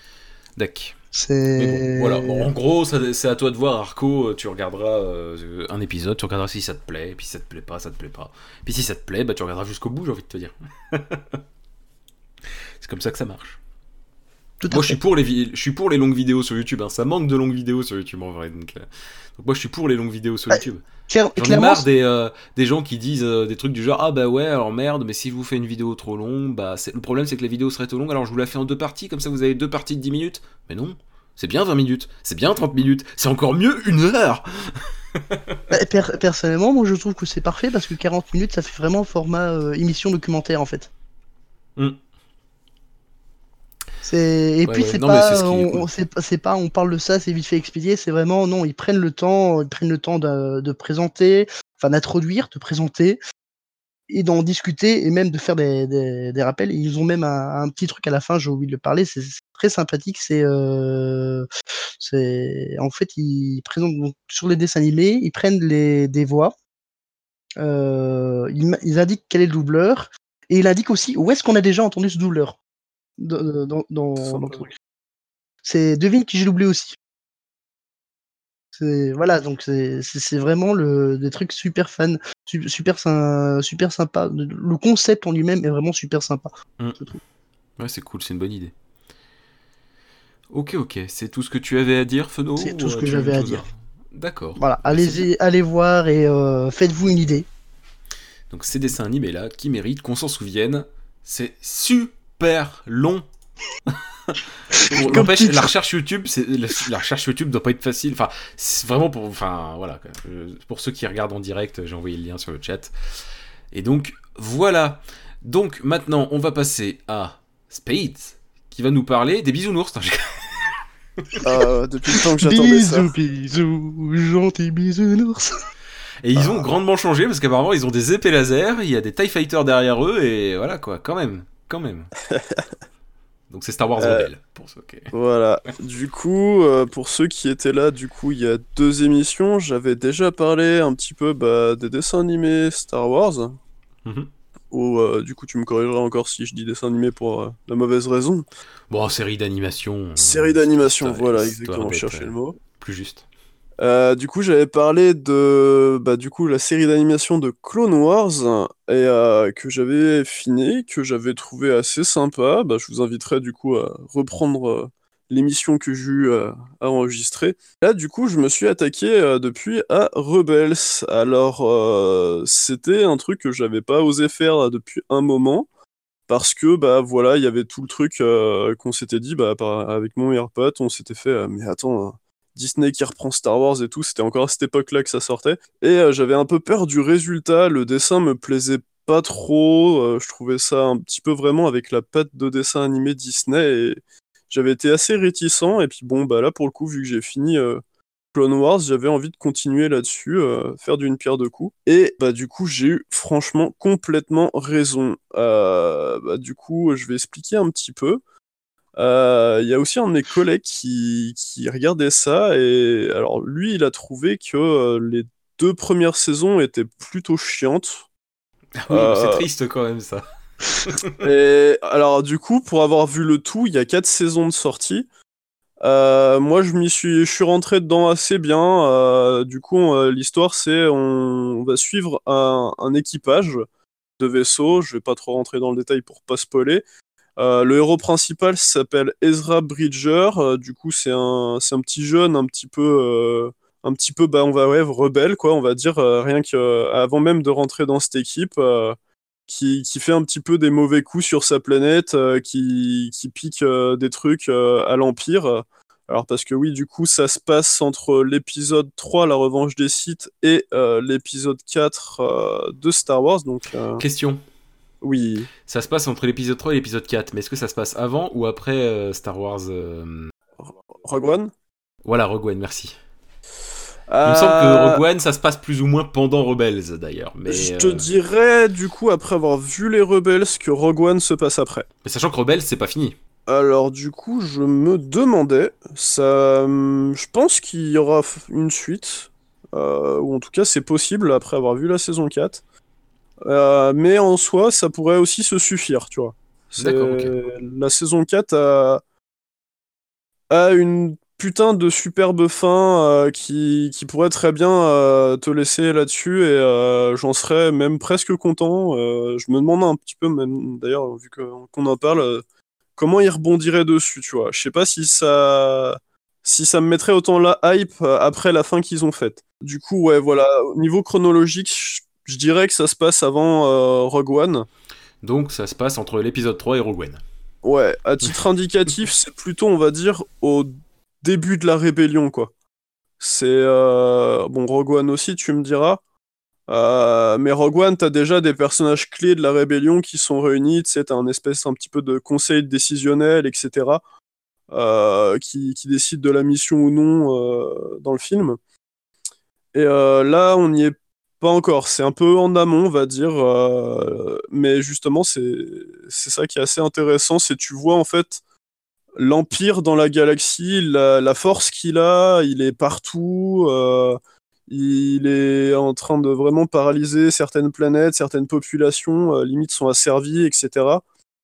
D'accord. C'est. Bon, voilà. Bon, en gros, c'est à toi de voir, Arco. Tu regarderas euh, un épisode, tu regarderas si ça te plaît, puis si ça te plaît pas, ça te plaît pas. Puis si ça te plaît, bah tu regarderas jusqu'au bout, j'ai envie de te dire. c'est comme ça que ça marche. Tout Moi, je suis pour les, je suis pour les longues vidéos sur YouTube. hein. Ça manque de longues vidéos sur YouTube en vrai. Donc, euh, donc moi, je suis pour les longues vidéos sur YouTube. J'en ai marre des, euh, des gens qui disent euh, des trucs du genre Ah bah ouais, alors merde, mais si je vous fais une vidéo trop longue, bah le problème c'est que la vidéo serait trop longue, alors je vous la fais en deux parties, comme ça vous avez deux parties de 10 minutes. Mais non, c'est bien 20 minutes, c'est bien 30 minutes, c'est encore mieux une heure bah, per- personnellement, moi je trouve que c'est parfait parce que 40 minutes, ça fait vraiment format émission documentaire en fait. Hmm. Et puis c'est pas, c'est pas, on parle de ça, c'est vite fait expédié. C'est vraiment non, ils prennent le temps, ils prennent le temps de, de présenter, enfin d'introduire, de présenter et d'en discuter et même de faire des, des, des rappels. Et ils ont même un, un petit truc à la fin, j'ai oublié de le parler, c'est très sympathique. C'est euh, c'est en fait ils présentent donc, sur les dessins animés, ils prennent les des voix, euh, ils, ils indiquent quel est le doubleur et il indique aussi où est-ce qu'on a déjà entendu ce doubleur dans, dans, dans, dans Sympa. le truc. C'est devine qui j'ai doublé aussi. C'est voilà donc c'est vraiment le des trucs super fun, su- super super sympa. Le concept en lui-même est vraiment super sympa. Ouais, c'est cool, c'est une bonne idée. Ok, ok, c'est tout ce que tu avais à dire, Feno C'est ou tout ce que j'avais à dire. D'accord. Voilà, Bah, allez-y, allez voir et euh, faites-vous une idée. Donc ces dessins animés là qui méritent qu'on s'en souvienne. C'est super long. Pour- Comme N'empêche, la recherche YouTube, c'est la, recherche YouTube doit pas être facile. Enfin, c'est vraiment pour, enfin voilà. Euh, pour ceux qui regardent en direct, j'ai envoyé le lien sur le chat. Et donc voilà. Donc maintenant, on va passer à Spades, qui va nous parler des bisounours. Ah, depuis le temps que j'attendais ça. Bisous, bisous, gentil bisounours. Et ils Ah. ont grandement changé parce qu'apparemment ils ont des épées laser, il y a des TIE Fighters derrière eux et voilà quoi, quand même, quand même. Donc c'est Star Wars Euh, Rebelle pour ceux qui. Voilà. Du coup, euh, pour ceux qui étaient là, du coup, il y a deux émissions, j'avais déjà parlé un petit peu bah, des dessins animés Star Wars. Mhm. Ou euh, du coup, tu me corrigeras encore si je dis dessin animé pour euh, la mauvaise raison. Bon, série d'animation. Série d'animation, voilà, exactement, je bête, cherchais euh, le mot. Plus juste. Euh, du coup, j'avais parlé de bah, du coup, la série d'animation de Clone Wars et euh, que j'avais fini, que j'avais trouvé assez sympa. Bah, je vous inviterai du coup à reprendre euh, l'émission que j'ai eu à enregistrer. Là, du coup, je me suis attaqué depuis à Rebels. Alors, c'était un truc que j'avais pas osé faire depuis un moment. Parce que bah voilà, il y avait tout le truc qu'on s'était dit bah, avec mon meilleur on s'était fait mais attends, euh, Disney qui reprend Star Wars et tout, c'était encore à cette époque-là que ça sortait. Et euh, j'avais un peu peur du résultat, le dessin me plaisait pas trop. euh, je trouvais ça un petit peu vraiment avec la patte de dessin animé Disney et j'avais été assez réticent. Et puis bon, bah là pour le coup, vu que j'ai fini euh, Clone Wars, j'avais envie de continuer là-dessus, faire d'une pierre deux coups. Et bah du coup, j'ai eu franchement complètement raison. Bah, du coup, je vais expliquer un petit peu. Euh, Il y a aussi un de mes collègues qui, qui regardait ça et alors lui, il a trouvé que euh, les deux premières saisons étaient plutôt chiantes. Oui, mais Euh, C'est triste quand même ça. Et alors du coup, pour avoir vu le tout, il y a quatre saisons de sortie. Euh, moi, je m'y suis, je suis rentré dedans assez bien. Du coup, l'histoire, c'est on, on va suivre un, un équipage de vaisseau. Je vais pas trop rentrer dans le détail pour pas spoiler. Euh, le héros principal s'appelle Ezra Bridger. Euh, du coup, c'est un, un petit jeune, un petit peu, euh, un petit peu, bah, on va ouais, rebelle, quoi, on va dire, rien que avant même de rentrer dans cette équipe. qui, qui fait un petit peu des mauvais coups sur sa planète, qui, qui pique des trucs à l'Empire. Alors parce que oui, du coup, ça se passe entre l'épisode 3, La Revanche des Sith, et l'épisode 4 euh, de Star Wars. Donc Question. Oui, Ça se passe entre l'épisode 3 et l'épisode 4, mais est-ce que ça se passe avant ou après euh, Star Wars euh, Rogue One? Voilà, Rogue One, merci. Il me semble que Euh, Rogue One, ça se passe plus ou moins pendant Rebels d'ailleurs. Mais, Je te euh, dirais, du coup, après avoir vu les Rebels, que Rogue One se passe après. mais sachant que Rebels, c'est pas fini. Alors du coup, je me demandais, ça, hum, je pense qu'il y aura une suite, euh, ou en tout cas c'est possible après avoir vu la saison 4. Euh, mais en soi, ça pourrait aussi se suffire, tu vois. D'accord. La saison 4 a, a une putain de superbe fin euh, qui, qui pourrait très bien euh, te laisser là-dessus et j'en serais même presque content. Je me demande un petit peu, même d'ailleurs, vu qu'on en parle, comment il rebondirait dessus, tu vois. Je sais pas si ça, si ça me mettrait autant la hype après la fin qu'ils ont faite. Du coup, ouais, voilà, au niveau chronologique, je, dirais que ça se passe avant euh, Rogue One. Donc ça se passe entre l'épisode 3 et Rogue One. Ouais, à titre indicatif, c'est plutôt, on va dire, au début de la rébellion, quoi. C'est. euh, Bon, Rogue One aussi, tu me diras. Euh, mais Rogue One, t'as déjà des personnages clés de la rébellion qui sont réunis, tu sais, t'as un espèce un petit peu de conseil décisionnel, etc., euh, qui, qui décide de la mission ou non euh, dans le film. Et euh, là, on n'y est pas encore. C'est un peu en amont, on va dire. euh, mais justement, c'est ça qui est assez intéressant. C'est tu vois en fait l'Empire dans la galaxie, la, la force qu'il a, il est partout. euh, il est en train de vraiment paralyser certaines planètes, certaines populations, euh, limite sont asservies, etc.